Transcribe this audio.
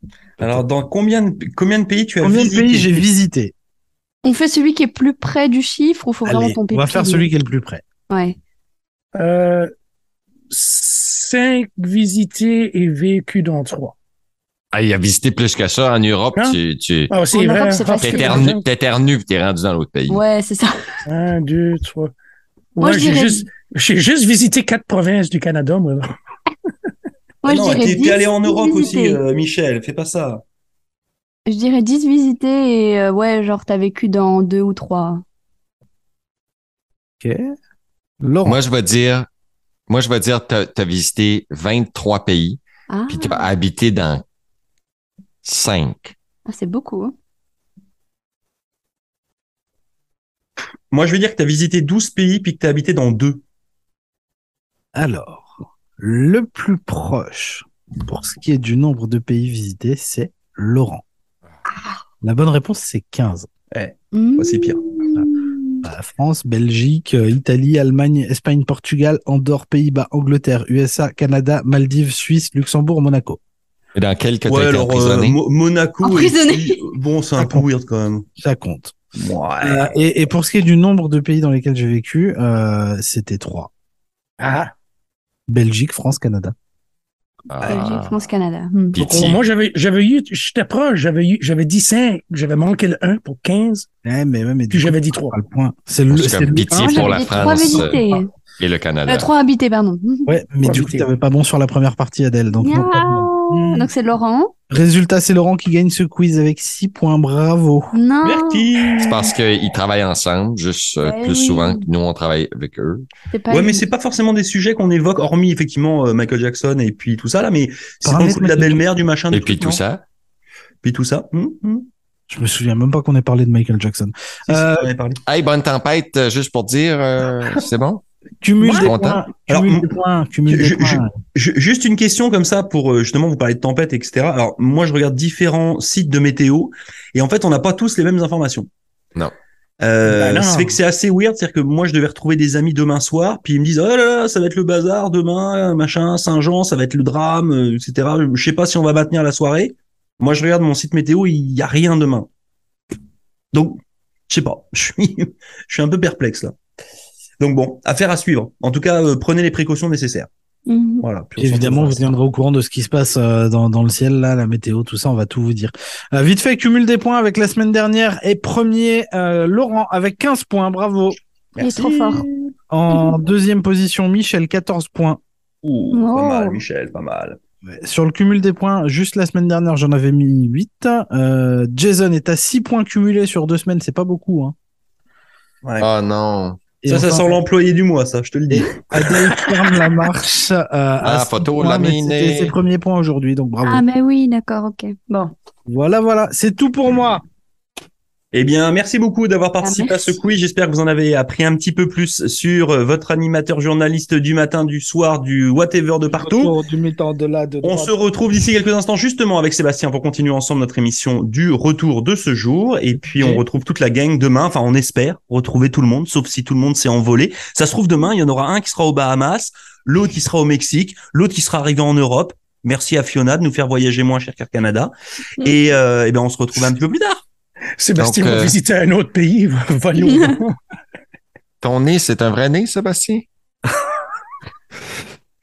Alors, dans combien de, combien de pays tu as Combien de visité pays j'ai visité On fait celui qui est plus près du chiffre ou faut vraiment Allez, tomber on va pile? faire celui qui est le plus près. Ouais. Euh, cinq visités et vécu dans trois. Ah, il a visité plus que ça en Europe. Hein? Tu, tu Ah, En c'est Europe, vrai. c'est Ah, facile. c'est t'éternues, vrai. t'éternues, puis t'es rendu dans l'autre pays. Ouais, c'est ça. Un, deux, trois. Moi, Ouais, je j'ai dirais- juste, j'ai juste visité quatre provinces du Canada, moi. là. Moi, Ah non, je dirais t'es- 10 t'es allé en Europe aussi, visités. euh, Michel, fais pas ça. Je dirais 10 visités et euh, ouais, genre t'as vécu dans deux ou trois. Ok. Laurent. Moi, je vais dire, moi, je vais dire, t'as, t'as visité 23 pays, Ah, puis t'as habité dans 5. ah, c'est beaucoup. hein. Moi, je veux dire que t'as visité 12 pays puis que t'as habité dans deux. Alors, le plus proche pour ce qui est du nombre de pays visités, c'est Laurent. La bonne réponse, c'est 15. Ouais, Hmm. c'est pire. Mmh. Bah, France, Belgique, euh, Italie, Allemagne, Espagne, Portugal, Andorre, Pays-Bas, Angleterre, USA, Canada, Maldives, Suisse, Luxembourg, Monaco. Et dans quel que ouais, t'as été alors, euh, emprisonné? Mo- Monaco. et Emprisonné. puis- bon, c'est un peu weird quand même. Ça compte. Ouais. Euh, et, et pour ce qui est du nombre de pays dans lesquels j'ai vécu, euh, c'était 3. Ah. Belgique, France, Canada. Belgique, Ah, France, Canada. Hmm. Donc, pitié. moi, j'avais, j'avais eu, j'étais proche, j'avais eu, j'avais dit cinq, j'avais manqué le un pour 15, Ouais, Eh, mais, ouais, mais du puis coup, j'avais dit on trois. parle point. C'est le, Je suis c'est comme le- pitié hein, Moi, pour j'avais la dit France. Trois visités. euh, Et le Canada. Euh, trois habités, pardon. Ouais, mais Trois du coup, vitesses. t'avais pas bon sur la première partie, Adèle. Donc, non, pas bon. Miaou. Hmm. Donc c'est Laurent. Résultat, c'est Laurent qui gagne ce quiz avec 6 points. Bravo. Non. Merci. C'est parce qu'ils travaillent ensemble, juste euh, Ben plus oui. souvent que nous, on travaille avec eux. C'est pas ouais, lui. mais c'est pas forcément des sujets qu'on évoque, hormis effectivement euh, Michael Jackson et puis tout ça là, mais c'est Parlez de beaucoup de la Michael belle-mère, du machin. du Et puis truc, non tout ça. Puis tout ça. Hum, hum. Je me souviens même pas qu'on ait parlé de Michael Jackson. Si, si, Euh, on en avait parlé. Hey, bonne tempête, euh, juste pour dire, euh, c'est bon? Cumul Je suis des content. points. Cumul Alors, des points. Cumul je- des je- points. Je- juste une question comme ça pour euh, justement vous parler de tempête, etc. Alors moi je regarde différents sites de météo et en fait on n'a pas tous les mêmes informations. Non. Euh, Bah non. ça fait que c'est assez weird, c'est-à-dire que moi je devais retrouver des amis demain soir, puis ils me disent oh là là ça va être le bazar demain, euh, machin, Saint-Jean, ça va être le drame, euh, etc. Je sais pas si on va maintenir la soirée. Moi je regarde mon site météo, il y a rien demain. Donc je sais pas, je suis je suis un peu perplexe là. Donc bon, affaire à suivre. En tout cas, euh, prenez les précautions nécessaires. Mhm. Voilà. Puis évidemment, vous tiendrez au courant de ce qui se passe euh, dans, dans le ciel, là, la météo, tout ça, on va tout vous dire. Euh, vite fait, cumul des points avec la semaine dernière et premier, euh, Laurent avec 15 points, bravo. Il est trop fort. Ah En deuxième position, Michel, 14 points. Ouh, Oh. pas mal, Michel, pas mal. Ouais. Sur le cumul des points, juste la semaine dernière, j'en avais mis 8. Euh, Jason est à 6 points cumulés sur deux semaines, c'est pas beaucoup. Hein. Ouais. Oh non. Et ça, ça enfin, sent l'employé du mois, ça, je te le dis. Adèle ferme la marche. euh, à Ah, six photo, points, la mais mine C'était est- ses premiers points aujourd'hui, donc bravo. Ah, mais oui, d'accord, ok. Bon. Voilà, voilà, c'est tout Mmh. pour moi. Eh bien, merci beaucoup d'avoir participé Ah, merci. à ce quiz. J'espère que vous en avez appris un petit peu plus sur euh, votre animateur journaliste du matin, du soir, du whatever de partout. Autour Du mi-temps de là, de On droite. se retrouve d'ici quelques instants justement avec Sébastien pour continuer ensemble notre émission du retour de ce jour. Et puis on Ok. retrouve toute la gang demain. Enfin, on espère retrouver tout le monde, sauf si tout le monde s'est envolé. Ça se trouve demain, il y en aura un qui sera aux Bahamas, l'autre qui sera au Mexique, l'autre qui sera arrivé en Europe. Merci à Fiona de nous faire voyager moins cher qu'Air Canada. Et, euh, eh ben, on se retrouve un petit peu plus tard. Sébastien Donc, va euh, visiter un autre pays, va voler au monde. Ton nez, c'est un vrai nez, Sébastien?